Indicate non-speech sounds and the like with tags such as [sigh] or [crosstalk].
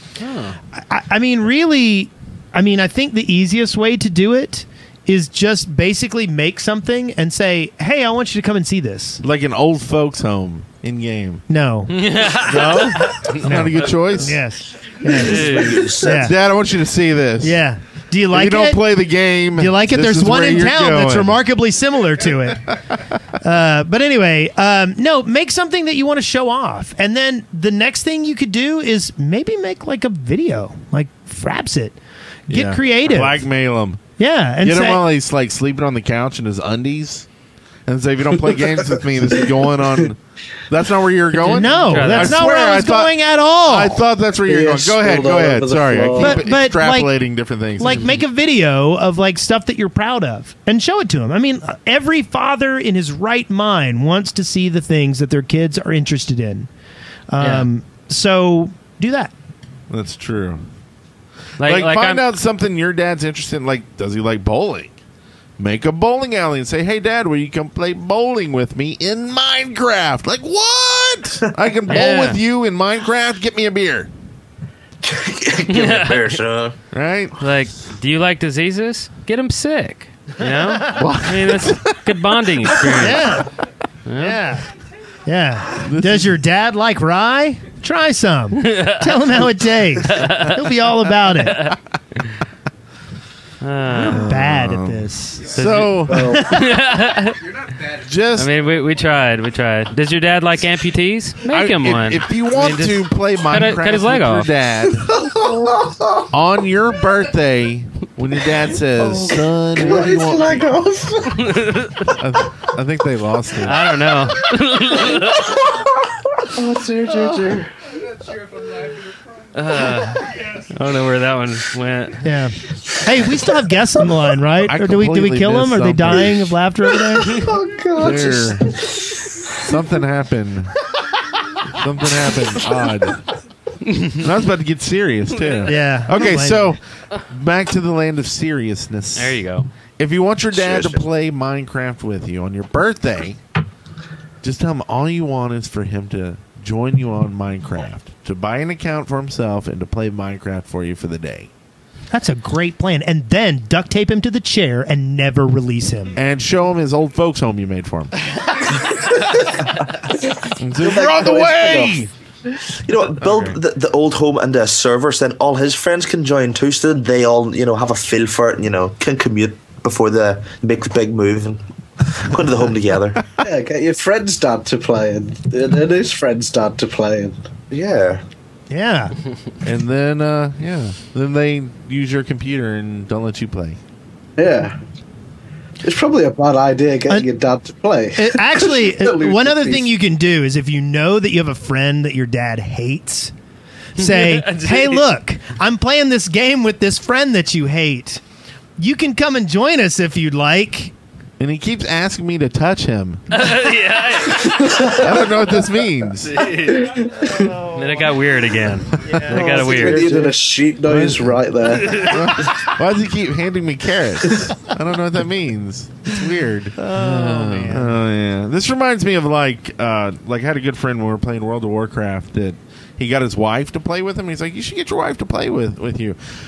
I, I mean, really, I mean, I think the easiest way to do it is just basically make something and say, "Hey, I want you to come and see this." Like an old folks home in game. [laughs] No. No? Not a good choice? yes. Dude. Yeah. Dad, I want you to see this. Yeah. Do you If like you don't it? play the game. You like it? this There's is one where in you're town that's going. remarkably similar [laughs] to it. uh, but anyway, um, no, make something that you want to show off. And then the next thing you could do is maybe make like a video, like fraps it. Get Yeah. creative. Blackmail him. yeah. And Get him say- while he's like sleeping on the couch in his undies. And say, if you don't play games with me, this is going on. That's not where you're going? no, Try that. that's I not where swear, I I was thought- going at all. I thought that's where you're Yeah, going. Go ahead. spilled all Go over ahead. the Sorry. I floor. keep But- but, like- extrapolating different things. like make a video of like stuff that you're proud of and show it to him. I mean, every father in his right mind wants to see the things that their kids are interested in. Um, So do that. That's true. Like, Like, like find I'm, out something your dad's interested in. Like, does he like bowling? Make a bowling alley and say, "Hey, Dad, will you come play bowling with me in Minecraft?" Like, what? I can bowl Yeah. with you in Minecraft. Get me a beer, Give [laughs] me a beer, son. right? like, do you like diseases? Get them sick. You know? [laughs] I mean, that's a good bonding experience. Yeah. Yeah. Yeah. Does your dad like rye? [laughs] Try some. Tell him how it tastes. He'll be all about it. Uh, We're bad um, at this. So, [laughs] [laughs] just I mean, we, we tried. We tried. Does your dad like amputees? Make him if, one. if you want just to play Minecraft cut his leg with off. [laughs] your dad on your birthday, When your dad says, Oh, "Son, who do What is you want?" leg off? I, I think they lost it. I don't know. [laughs] Oh, dear, dear, dear. I don't know where that one went. Yeah. Hey, we still have guests on the line, right? I Or do we do we completely kill them? missed Are they something. dying of laughter [laughs] over there? [laughs] Oh, God. There. Something happened. Something happened. Odd. And I was about to get serious too. Yeah. Okay, so Don't blame back to the land of seriousness. There you go. If you want your dad to play Seriously. Minecraft with you on your birthday, just tell him all you want is for him to join you on Minecraft, to buy an account for himself, and to play Minecraft for you for the day. That's a great plan. And then duct tape him to the chair and never release him. And show him his old folks' home you made for him. And say, We're on the way! You know what? Build the, the old home and the servers, then all his friends can join too. So that they all, you know, have a feel for it. And, you know, can commute before the make the big move and [laughs] go to the [laughs] home together. Yeah, get your friend's dad to play and, and, and his friend's dad to play and. Yeah, Yeah. And then, uh, yeah. Then they use your computer and don't let you play. Yeah. It's probably a bad idea getting I- your dad to play. It- actually, They'll lose one the other piece. thing you can do is if you know that you have a friend that your dad hates, say, uh, "Hey, look, I'm playing this game with this friend that you hate. You can come and join us if you'd like." And he keeps asking me to touch him. yeah. I don't know what this means. Then it got weird [laughs] again. Then it got Oh, weird. We needed a sheep noise right there. Why does he keep handing me carrots? I don't know what that means. It's weird. Oh, yeah. This reminds me of like uh, like I had a good friend when we were playing World of Warcraft that he got his wife to play with him. He's like, you should get your wife to play with with you.